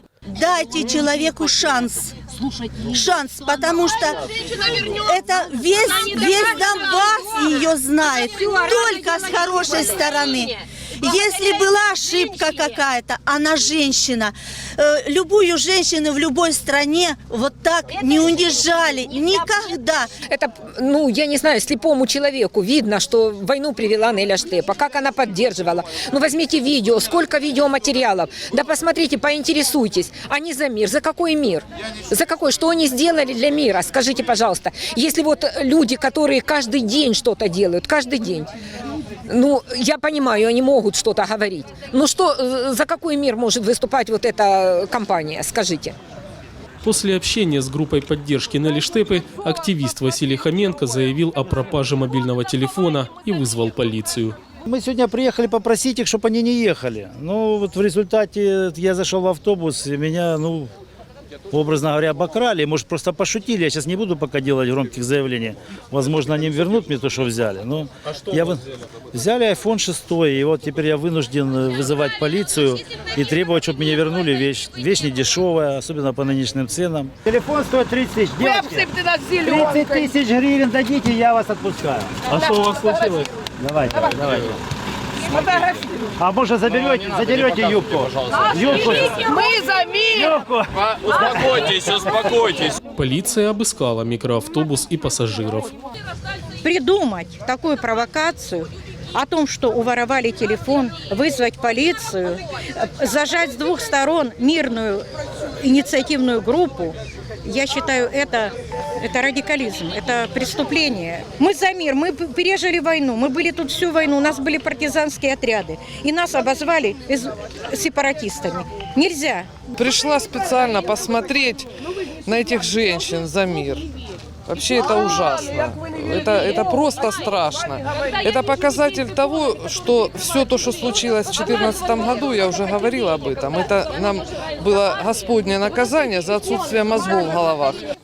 Дайте человеку шанс. Шанс, потому что это весь, весь Донбасс ее знает. Только с хорошей стороны. Если была ошибка какая-то, она женщина. Э, Любую женщину в любой стране вот так не унижали. Никогда. Это, ну, я не знаю, слепому человеку видно, что войну привела Неля Штепа, как она поддерживала. Ну, возьмите видео, сколько видеоматериалов. Да посмотрите, поинтересуйтесь. Они за мир. За какой мир? За какой? Что они сделали для мира? Скажите, пожалуйста. Если вот люди, которые каждый день что-то делают, каждый день, ну, я понимаю, они могут что-то говорить. Ну что, э, за какой мир может выступать вот эта компания, скажите? После общения с группой поддержки Нелли Штепы активист Василий Хоменко заявил о пропаже мобильного телефона и вызвал полицию. Мы сегодня приехали попросить их, чтобы они не ехали. Ну, вот в результате я зашел в автобус, и меня, ну, образно говоря, обокрали. Может, просто пошутили. Я сейчас не буду пока делать громких заявлений. Возможно, они вернут мне то, что взяли. Ну, я вы- Взяли iPhone 6, и вот теперь я вынужден э, вызывать полицию и требовать, чтобы мне вернули вещь. Вещь не дешевая, особенно по нынешним ценам. Телефон стоит 30 тысяч. Девочки, 30 тысяч гривен дадите, я вас отпускаю. А что у вас случилось? Давайте, давайте. А может заберете, задерете юбку? Юбку. Мы за мир! Юбку. Успокойтесь, успокойтесь. Полиция обыскала микроавтобус и пассажиров. придумать такую провокацию о том, что уворовали телефон, вызвать полицию, зажать с двух сторон мирную инициативную группу, я считаю, это, это радикализм, это преступление. Мы за мир, мы пережили войну, мы были тут всю войну, у нас были партизанские отряды, и нас обозвали сепаратистами. Нельзя. Пришла специально посмотреть на этих женщин за мир. Вообще это ужасно. Это, это просто страшно. Это показатель того, что все то, что случилось в 2014 году, я уже говорила об этом, это нам было Господнее наказание за отсутствие мозгов в головах.